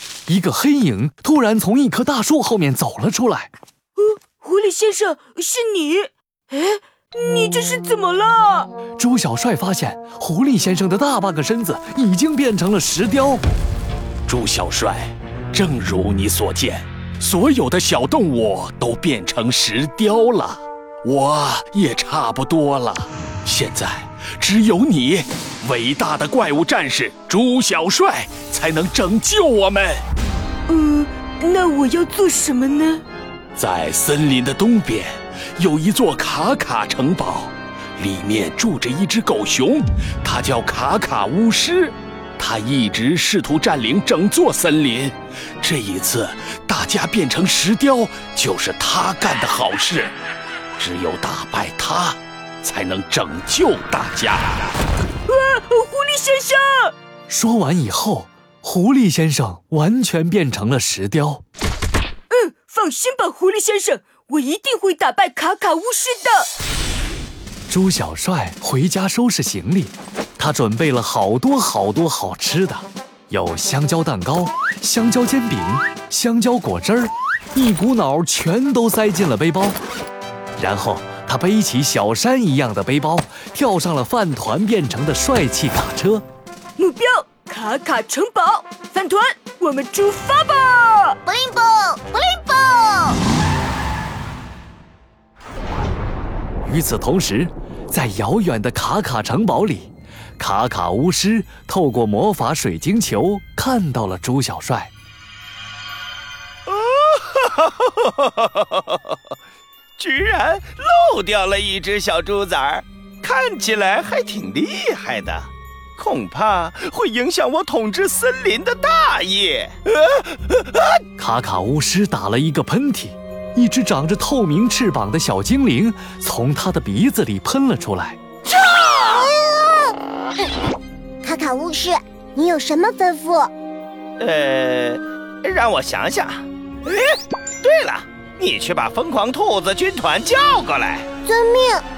一个黑影突然从一棵大树后面走了出来。哦，狐狸先生，是你？哎，你这是怎么了？猪小帅发现狐狸先生的大半个身子已经变成了石雕。猪小帅，正如你所见，所有的小动物都变成石雕了，我也差不多了。现在只有你。伟大的怪物战士朱小帅才能拯救我们。嗯，那我要做什么呢？在森林的东边有一座卡卡城堡，里面住着一只狗熊，它叫卡卡巫师。他一直试图占领整座森林。这一次，大家变成石雕就是他干的好事。只有打败他，才能拯救大家。啊，狐狸先生！说完以后，狐狸先生完全变成了石雕。嗯，放心吧，狐狸先生，我一定会打败卡卡巫师的。猪小帅回家收拾行李，他准备了好多好多好吃的，有香蕉蛋糕、香蕉煎饼、香蕉果汁儿，一股脑全都塞进了背包，然后。他背起小山一样的背包，跳上了饭团变成的帅气卡车。目标：卡卡城堡。饭团，我们出发吧！布灵布，布灵布。与此同时，在遥远的卡卡城堡里，卡卡巫师透过魔法水晶球看到了猪小帅。啊哈哈哈哈哈哈！居然漏掉了一只小猪崽儿，看起来还挺厉害的，恐怕会影响我统治森林的大业。啊 卡卡巫师打了一个喷嚏，一只长着透明翅膀的小精灵从他的鼻子里喷了出来。卡巫师，你有什么吩咐？呃，让我想想。哎，对了，你去把疯狂兔子军团叫过来。遵命。